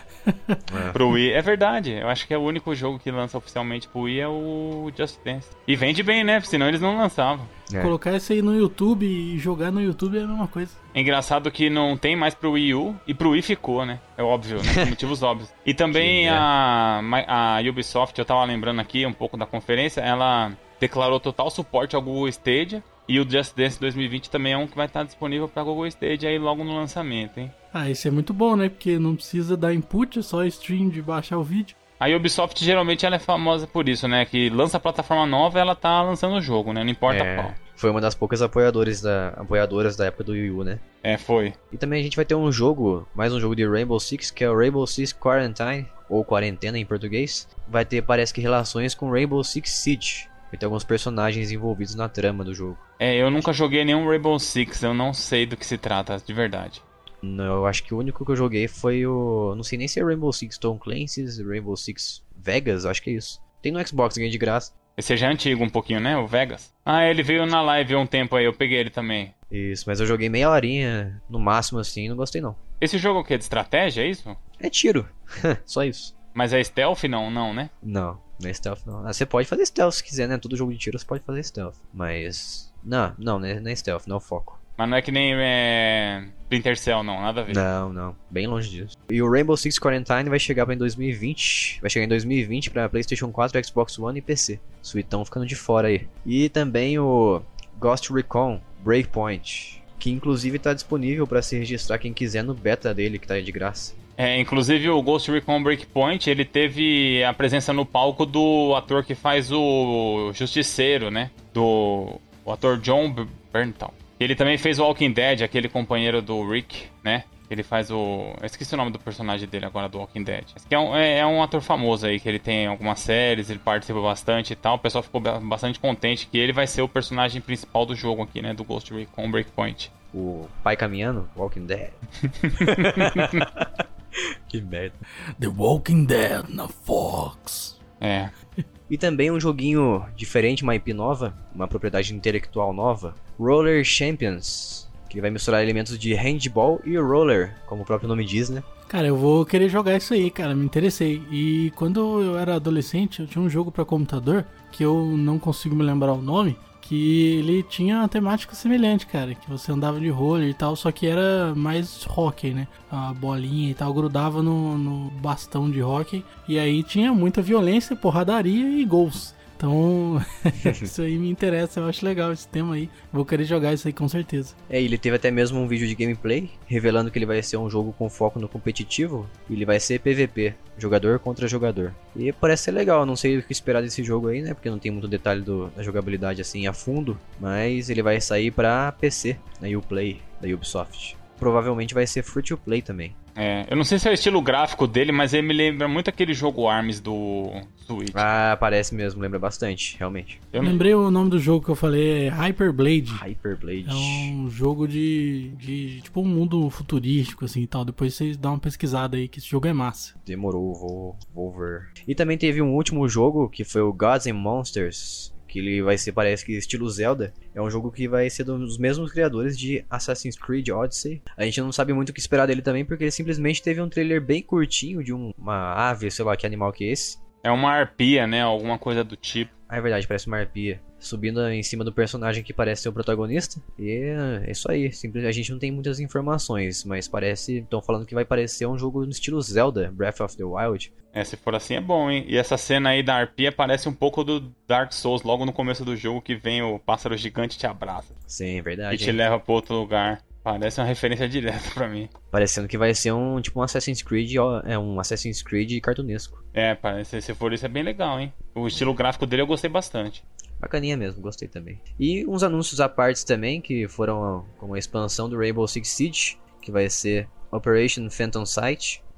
É. Pro Wii. É verdade, eu acho que é o único jogo que lança oficialmente pro Wii é o Just Dance. E vende bem, né? Senão eles não lançavam. É. Colocar isso aí no YouTube e jogar no YouTube é a mesma coisa. É engraçado que não tem mais pro Wii U e pro Wii ficou, né? É óbvio, né? Por motivos óbvios. E também a, a Ubisoft, eu tava lembrando aqui um pouco da conferência, ela declarou total suporte ao Google Stadia. E o Just Dance 2020 também é um que vai estar disponível para Google Stadia aí logo no lançamento, hein? Ah, isso é muito bom, né? Porque não precisa dar input, é só stream de baixar o vídeo. A Ubisoft geralmente ela é famosa por isso, né? Que lança plataforma nova, ela tá lançando o jogo, né? Não importa é, qual. Foi uma das poucas apoiadores da, apoiadoras da época do Wii U, né? É, foi. E também a gente vai ter um jogo, mais um jogo de Rainbow Six, que é o Rainbow Six Quarantine, ou Quarentena em português. Vai ter, parece que, relações com Rainbow Six Siege. Vai ter alguns personagens envolvidos na trama do jogo. É, eu nunca joguei nenhum Rainbow Six, eu não sei do que se trata, de verdade. Não, eu acho que o único que eu joguei foi o. Não sei nem se é Rainbow Six Tom Clancy's, Rainbow Six Vegas, acho que é isso. Tem no Xbox, ganhei de graça. Esse já é antigo um pouquinho, né? O Vegas. Ah, ele veio na live um tempo aí, eu peguei ele também. Isso, mas eu joguei meia horinha, no máximo assim, não gostei não. Esse jogo é o quê? De estratégia, é isso? É tiro. Só isso. Mas é stealth não, não, né? Não, não é stealth não. Ah, você pode fazer stealth se quiser, né? Todo jogo de tiro você pode fazer stealth. Mas. Não, não, não é stealth, não é o foco. Mas não é que nem é... Splinter Cell, não, nada a ver. Não, não, bem longe disso. E o Rainbow Six Quarantine vai chegar em 2020. Vai chegar em 2020 para PlayStation 4, Xbox One e PC. Suitão ficando de fora aí. E também o Ghost Recon Breakpoint, que inclusive está disponível para se registrar quem quiser no beta dele, que tá aí de graça. É, inclusive o Ghost Recon Breakpoint, ele teve a presença no palco do ator que faz o Justiceiro, né? Do o ator John Berntal. Ele também fez o Walking Dead, aquele companheiro do Rick, né? Ele faz o. Eu esqueci o nome do personagem dele agora do Walking Dead. É um, é, é um ator famoso aí, que ele tem algumas séries, ele participa bastante e tal. O pessoal ficou bastante contente que ele vai ser o personagem principal do jogo aqui, né? Do Ghost Recon Breakpoint. O pai caminhando? Walking Dead. que merda. The Walking Dead na Fox. É. E também um joguinho diferente, uma IP nova, uma propriedade intelectual nova, Roller Champions, que vai misturar elementos de handball e roller, como o próprio nome diz, né? Cara, eu vou querer jogar isso aí, cara, me interessei. E quando eu era adolescente, eu tinha um jogo para computador que eu não consigo me lembrar o nome, que ele tinha uma temática semelhante, cara, que você andava de roller e tal, só que era mais hockey, né? A bolinha e tal grudava no, no bastão de hockey e aí tinha muita violência, porradaria e gols. Então, isso aí me interessa, eu acho legal esse tema aí. Vou querer jogar isso aí com certeza. É, ele teve até mesmo um vídeo de gameplay revelando que ele vai ser um jogo com foco no competitivo. E ele vai ser PVP, jogador contra jogador. E parece ser legal, não sei o que esperar desse jogo aí, né? Porque não tem muito detalhe do, da jogabilidade assim a fundo. Mas ele vai sair pra PC, na Uplay, da Ubisoft. Provavelmente vai ser free to play também. É, eu não sei se é o estilo gráfico dele, mas ele me lembra muito aquele jogo ARMS do Switch. Ah, parece mesmo, lembra bastante, realmente. Eu lembrei o nome do jogo que eu falei, é Hyperblade. Hyperblade. É um jogo de, de tipo um mundo futurístico assim e tal. Depois vocês dão uma pesquisada aí que esse jogo é massa. Demorou, vou, vou ver. E também teve um último jogo que foi o Gods and Monsters que ele vai ser, parece que estilo Zelda. É um jogo que vai ser dos mesmos criadores de Assassin's Creed Odyssey. A gente não sabe muito o que esperar dele também, porque ele simplesmente teve um trailer bem curtinho de um, uma ave, sei lá que animal que é esse. É uma arpia, né? Alguma coisa do tipo. Ah, é verdade, parece uma arpia subindo em cima do personagem que parece ser o protagonista. E é isso aí. Simples, a gente não tem muitas informações, mas parece. Estão falando que vai parecer um jogo no estilo Zelda, Breath of the Wild. É, se for assim é bom, hein? E essa cena aí da arpia parece um pouco do Dark Souls, logo no começo do jogo, que vem o pássaro gigante e te abraça. Sim, é verdade. E te hein? leva pra outro lugar. Parece uma referência direta para mim. Parecendo que vai ser um tipo um Assassin's Creed, é um Assassin's Creed cartunesco. É, parece, se for isso é bem legal, hein? O estilo gráfico dele eu gostei bastante. Bacaninha mesmo, gostei também. E uns anúncios à parte também, que foram como a expansão do Rainbow Six Siege, que vai ser Operation Phantom Sight.